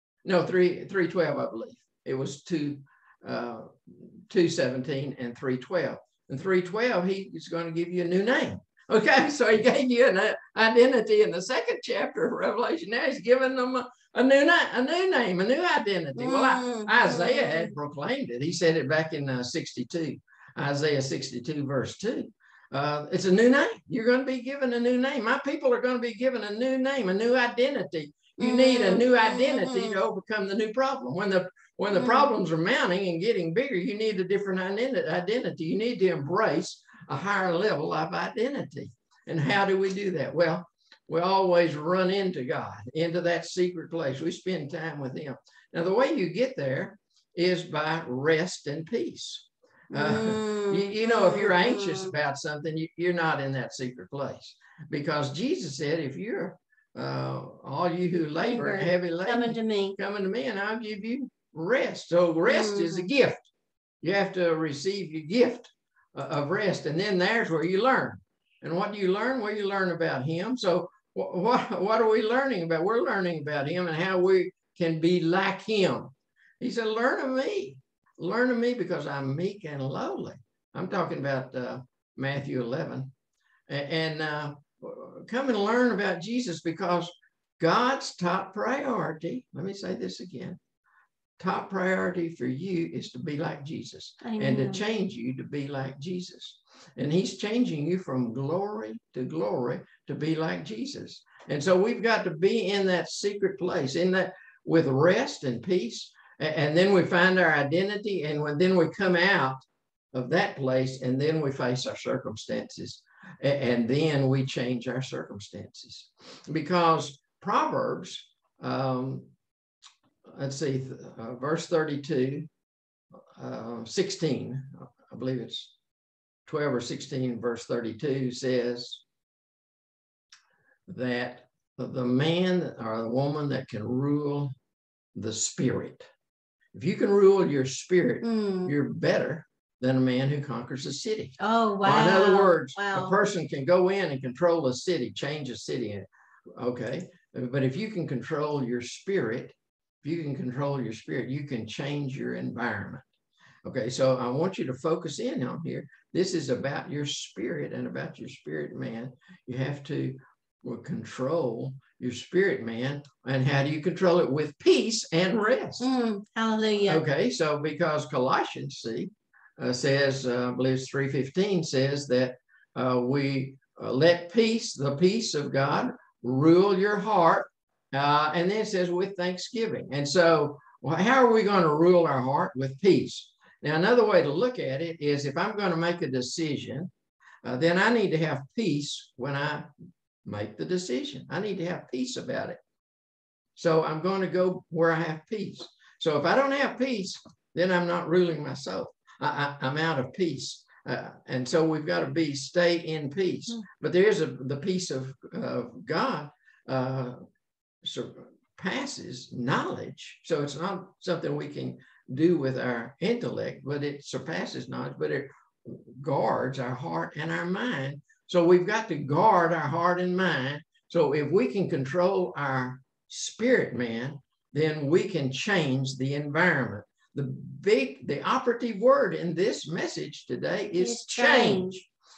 no, 3, 3.12, I believe. It was 2, uh, 2.17 and 3.12. And 3.12, he is going to give you a new name. Okay, so he gave you an uh, identity in the second chapter of Revelation. Now he's giving them a, a new name, a new name, a new identity. Well, I, mm-hmm. Isaiah had proclaimed it. He said it back in uh, 62, Isaiah 62, verse 2. Uh, it's a new name. You're going to be given a new name. My people are going to be given a new name, a new identity. You mm-hmm. need a new identity to overcome the new problem. When the when the mm-hmm. problems are mounting and getting bigger, you need a different identity. You need to embrace a higher level of identity. And how do we do that? Well, we always run into God, into that secret place. We spend time with Him. Now, the way you get there is by rest and peace. Uh, mm. you, you, know, if you're anxious mm-hmm. about something, you, you're not in that secret place because Jesus said, if you're uh, all you who labor heavy laden, coming to me, coming to me, and I'll give you rest. So rest mm. is a mm-hmm. gift. You have to receive your gift uh, of rest, and then there's where you learn. And what do you learn? Well, you learn about Him. So what what, what are we learning about? We're learning about Him and how we can be like Him. He said, "Learn of me." Learn of me because I'm meek and lowly. I'm talking about uh, Matthew 11. And uh, come and learn about Jesus because God's top priority, let me say this again top priority for you is to be like Jesus and to change you to be like Jesus. And he's changing you from glory to glory to be like Jesus. And so we've got to be in that secret place, in that with rest and peace and then we find our identity and when, then we come out of that place and then we face our circumstances and then we change our circumstances. Because proverbs um, let's see uh, verse 32 uh, 16 i believe it's 12 or 16 verse 32 says that the man or the woman that can rule the spirit. If you can rule your spirit, mm. you're better than a man who conquers a city. Oh, wow. Or in other words, wow. a person can go in and control a city, change a city. Okay. But if you can control your spirit, if you can control your spirit, you can change your environment. Okay, so I want you to focus in on here. This is about your spirit and about your spirit man. You have to control your spirit man. And how do you control it? With peace and rest. Mm, hallelujah. Okay, so because Colossians, see, says, uh, I believe it's 3.15 says that uh, we uh, let peace, the peace of God, rule your heart. Uh, and then it says with thanksgiving. And so well, how are we going to rule our heart? With peace. Now, another way to look at it is if I'm going to make a decision, uh, then I need to have peace when I make the decision. I need to have peace about it. So I'm going to go where I have peace. So if I don't have peace, then I'm not ruling myself. I, am out of peace. Uh, and so we've got to be stay in peace. Mm. But there's a the peace of, of God uh, surpasses knowledge. So it's not something we can do with our intellect, but it surpasses knowledge, but it guards our heart and our mind so we've got to guard our heart and mind. So if we can control our spirit man, then we can change the environment. The big, the operative word in this message today is change. change.